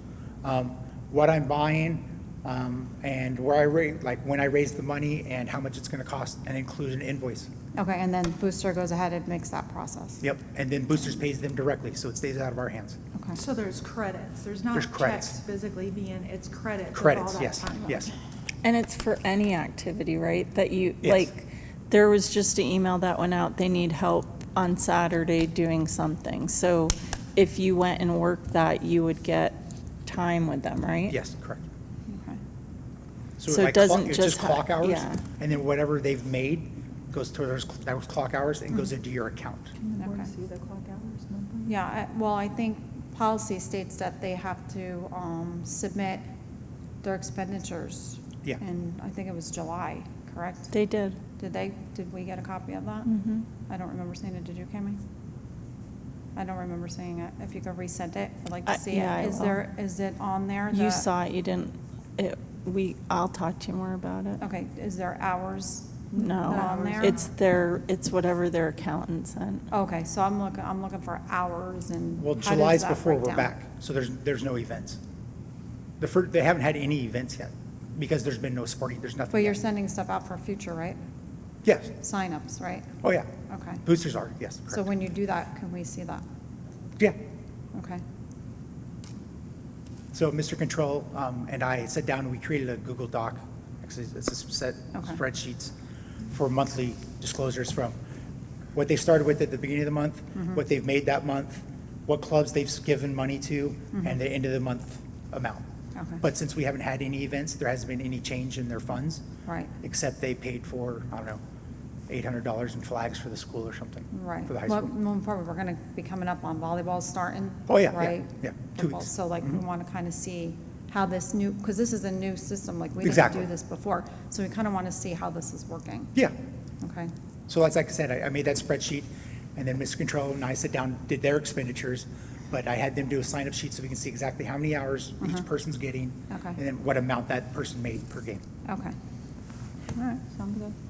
um, what I'm buying, um, and where I rate, like, when I raise the money and how much it's gonna cost, and include an invoice. Okay, and then Booster goes ahead and makes that process? Yep, and then Boosters pays them directly, so it stays out of our hands. Okay. So there's credits, there's There's not credits. checks physically being, it's credits. of all Credits, that yes, time. yes. And it's for any activity, right? That you, Yes. like, there was just an email that went out, they need help on Saturday doing something. So if you went and worked that, you would get time with them, right? Yes, correct. Okay. it's So it like clock- doesn't it's just ha- clock hours, yeah. and then whatever they've made goes to those, that was clock hours Mm-hmm. and goes into your account. Can the board Okay. see the clock hours number? Yeah, I- well, I think policy states that they have to um, submit their expenditures. Yeah. And I think it was July, correct? They did. Did they, did we get a copy of that? Mm-hmm. I don't remember seeing it, did you, Kami? I don't remember seeing it. If you could resend it, I'd like I- to see yeah, I it. Is will. there, is it on there? the- You saw it, you didn't, it, we, I'll talk to you more about it. Okay, is there hours? No, On there? it's their, it's whatever their accountant sent. Okay, so I'm looking, I'm looking for hours and. Well, how does July's that before break we're down? back, so there's, there's no events. The first, they haven't had any events yet, because there's been no sporting, there's nothing. But you're yet. sending stuff out for future, right? Yes, Signups, right? oh, yeah. Okay. Boosters are, yes, So correct. when you do that, can we see that? Yeah, Okay. so Mr. Control um, and I sat down, and we created a Google Doc, actually, it's a set Okay. spreadsheets for monthly disclosures from what they started with at the beginning of the month, Mm-hmm. what they've made that month, what clubs they've given money to, and the end of the month amount. Mm-hmm. Okay. But since we haven't had any events, there hasn't been any change in their funds. Right. Except they paid for, I don't know, eight hundred dollars in flags for the school or something. Right. For the high Well, school. Moving forward, we're going to be coming up on volleyball starting. Oh, yeah, yeah, Right? yeah, two Football. weeks. Mm-hmm. So like, we want to kind of see how this new, because this is a new system, like, we didn't Exactly. do this before. So we kind of want to see how this is working. Yeah, Okay? so that's like I said, I, I made that spreadsheet, and then Ms. Control and I sat down, did their expenditures, but I had them do a sign-up sheet so we can see exactly how many hours each person's getting. Mm-hmm. Okay. And then what amount that person made per game. Okay. All right, sounds good.